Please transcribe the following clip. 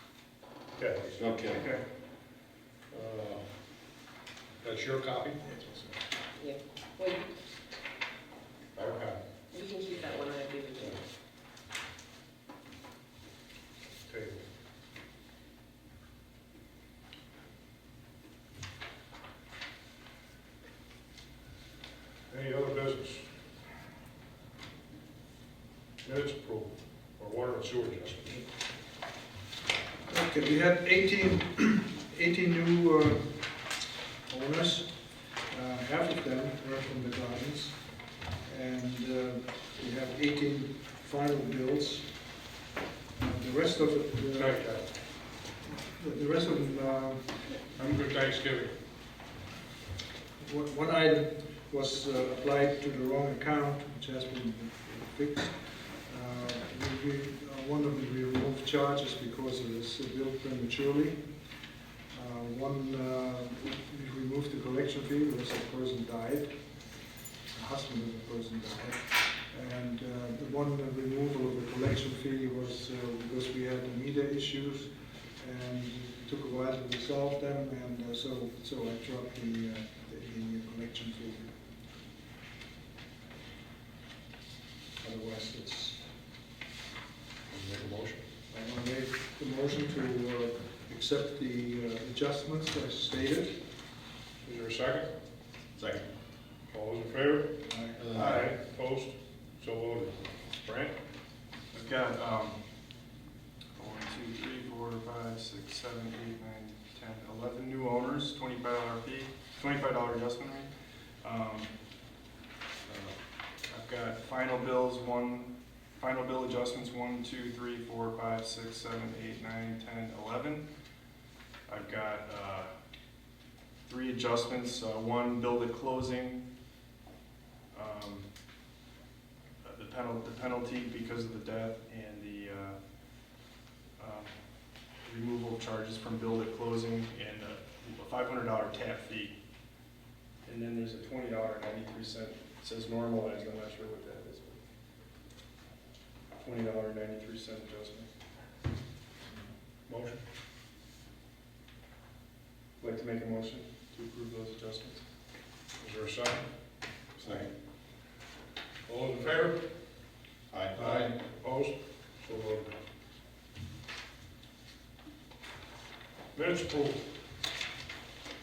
okay. Okay, Okay. Uh, That's your copy? Yeah, well, you I don't have. you can keep that one, I agree with you. Okay. Any other business? Minutes approval, or water and sewer adjustment. Okay, we had 18, 18 new uh, owners. Uh, Half of them were from the gardens. And uh, we have 18 final bills. Uh, The rest of, it, uh, Thank you. the the rest of them, uh, Have a good Thanksgiving. One one item was uh, applied to the wrong account, which has been fixed. Uh, we- we- uh, One of them, we removed charges because it was billed prematurely. Uh, One, uh, we removed the collection fee because the person died, the husband of the person died. And uh, the one removal of the collection fee was uh, because we had meter issues, and it took a while to resolve them, and uh, so, so I dropped the, uh, the the collection fee. Otherwise, it's, Make a motion. I want to make the motion to uh, accept the uh, adjustments as stated. Is there a second? second. All those in favor? I- Uh, Opposed? So voted. Brant? I've got, um, one, two, three, four, five, six, seven, eight, nine, ten, eleven new owners, twenty-five dollar fee, twenty-five dollar adjustment rate. Um, uh, I've got final bills, one, final bill adjustments, one, two, three, four, five, six, seven, eight, nine, ten, eleven. I've got, uh, three adjustments, uh, one bill at closing, um, uh, the penalty, the penalty because of the death and the uh, um, removal of charges from bill at closing and uh, a five hundred dollar tap fee. And then there's a twenty dollar ninety-three cent, it says normalized, I'm not sure what that is. but Twenty dollar ninety-three cent adjustment. Motion. Like to make a motion to approve those adjustments? Is there a second? Second. All those in favor? Aye. Opposed? So voted. Minutes approved.